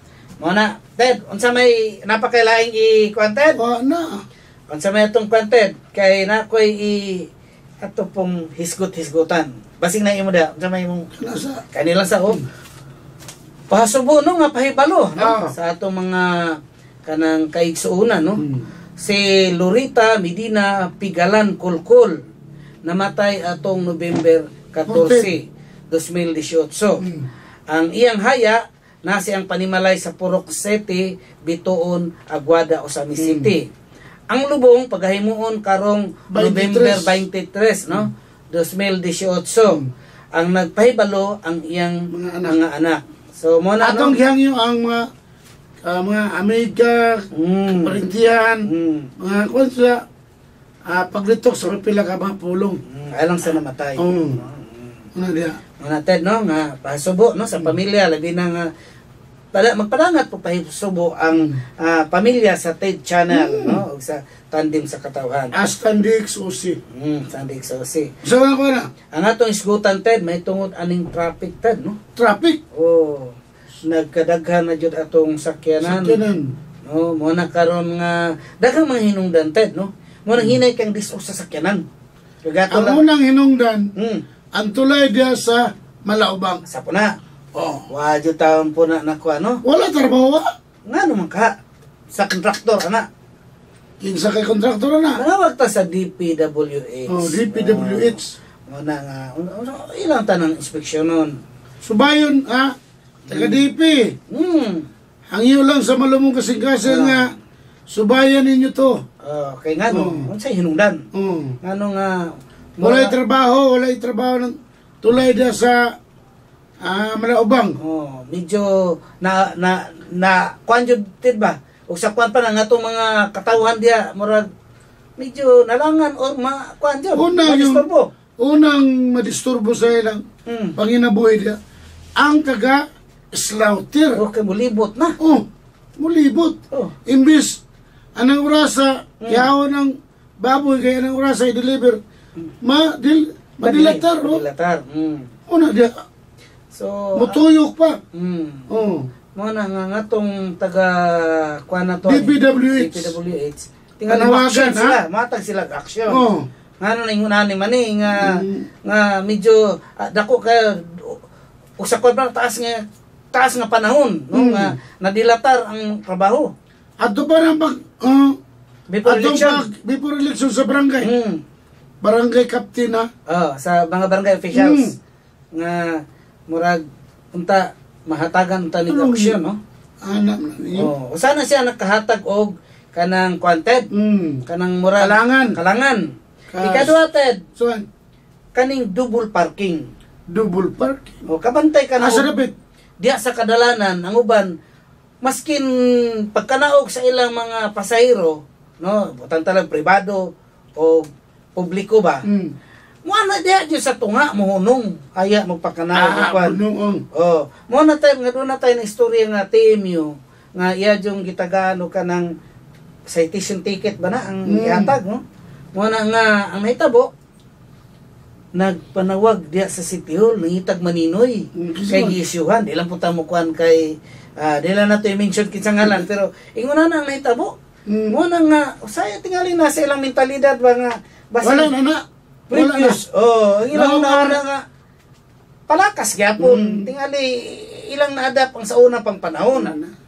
Mo na Ted, unsa may napakailaing i Ted? O na. Unsa may atong Ted? Kay na koy i ato pong hisgot-hisgotan. Basing na imo da, unsa may imong Nasa. kanila sa oh. Pasubo no nga pahibalo no? Ah. sa atong mga kanang kaigsuunan no. Mm. Si Lorita Medina Pigalan Kulkul namatay atong November 14, 2018. Mm. Ang iyang haya nasi ang panimalay sa Purok City, Bituon, Aguada, Osami City. Ang lubong pagahimuon karong 23. November 23, no? 2018. Ang nagpahibalo ang iyang Mga mga anak. anak. So mo na Atong no? gihangyo ang mga ah, mga Amerika, Mm. Parintiyan, Mm. mga kwan sila ah, paglitok sa pila ka mga pulong. Mm, Alang sa namatay. Oo. Ano diya? Mga Ted, no, nga pasubo no sa pamilya labi na nga pada magpadangat po pahisubo ang ah, pamilya sa TED channel no ug sa tandem sa katawhan. Aston Dix Usi. Mm, sandig sa si. So ano ko na? Ang atong isgutan Ted may tungod aning traffic Ted no. Traffic. Oh, nagkadaghan na jud atong sakyanan. Sakyanan. No, mo na karon nga daghang mga hinungdan Ted no. Mo nang hinay kang diso sa sakyanan. Kagato Ang unang hinungdan, Hmm, ang tulay diya sa Malaubang. sa puna. Oh. Wa jud taon po na nakuha no. Wala trabaho ah. Nga naman ka sa kontraktor ana. Kinsa kay kontraktor na. Nanawag ta sa DPWH. Oh, DPWH. Oh, na nga ilang tanang inspeksyon nun. Subayon ha. Taga DP. Hmm. Ang iyo lang sa malumong kasing-kasing Ah. nga subayan ninyo to. Oh, kay nga no, Oh. unsa hinungdan? Oh. Ngano nga Walay mura- trabaho, walay trabaho ng tulay diya sa ah, Malaubang. Oh, medyo na na na kuan jud tid ba? Ug sa kuan pa na nga mga katawhan dia murag medyo nalangan or ma kuan jud. Una yung-. Unang madisturbo sa ilang Hmm. panginabuhi diya. Ang taga slaughter. Okay, mulibot na. Oh, mulibot. Oh. Imbis, anang orasa, Hmm. yaon ng baboy, kaya anang orasa i-deliver, ma, dil, madilatar, oh. Madilatar. Hmm. Una dia, So, mutuyok pa. hmm. Oh. Mo na nga nga tong taga kuan na to. DPWH. DPWH. Action ha? sila, matag sila action. Oh. Nga no ingon ni mani nga Mm. nga medyo ah, dako ka usa ko ba taas nga taas nga panahon no Mm. nga nadilatar ang trabaho Ato pa ng pag, uh, before atong election. pag, before election sa barangay. Mm. Barangay captain, ha? Oh, sa mga barangay officials nga murag unta mahatagan unta ni Anong- action no. anak na ninyo. Oh, usa na siya nakahatag og kanang kwanted, Mm. kanang murag Kalangan. Kalangan. Ikaduha ted, So, kaning double parking. double park. O kabantay ka na Asa diya sa kadalanan ang uban maskin pagkanaog sa ilang mga pasahero no butang talag pribado o publiko ba Mm. Mo na diya diyo sa tunga mohunong aya magpakanaog Ah, bunuong. oh mo na tayo nga doon na tayo ng istorya nga TMU nga iya yung gitagano ka ng citation ticket ba na ang Mm. ihatag no mo na nga ang nahitabo nagpanawag diya sa City Hall nangitag maninoy Mm, kay gisyuhan di lang punta mo kuan kay ah di lang nato i-mention kinsa ngalan pero ingon na ang nahitabo Mm. mo na nga saya tingali na sa ilang mentalidad ba nga basta Wala na na. Previous oh ang ilang una na. nga palakas gyapon Mm. tingali ilang naadap ang sa una pang panahon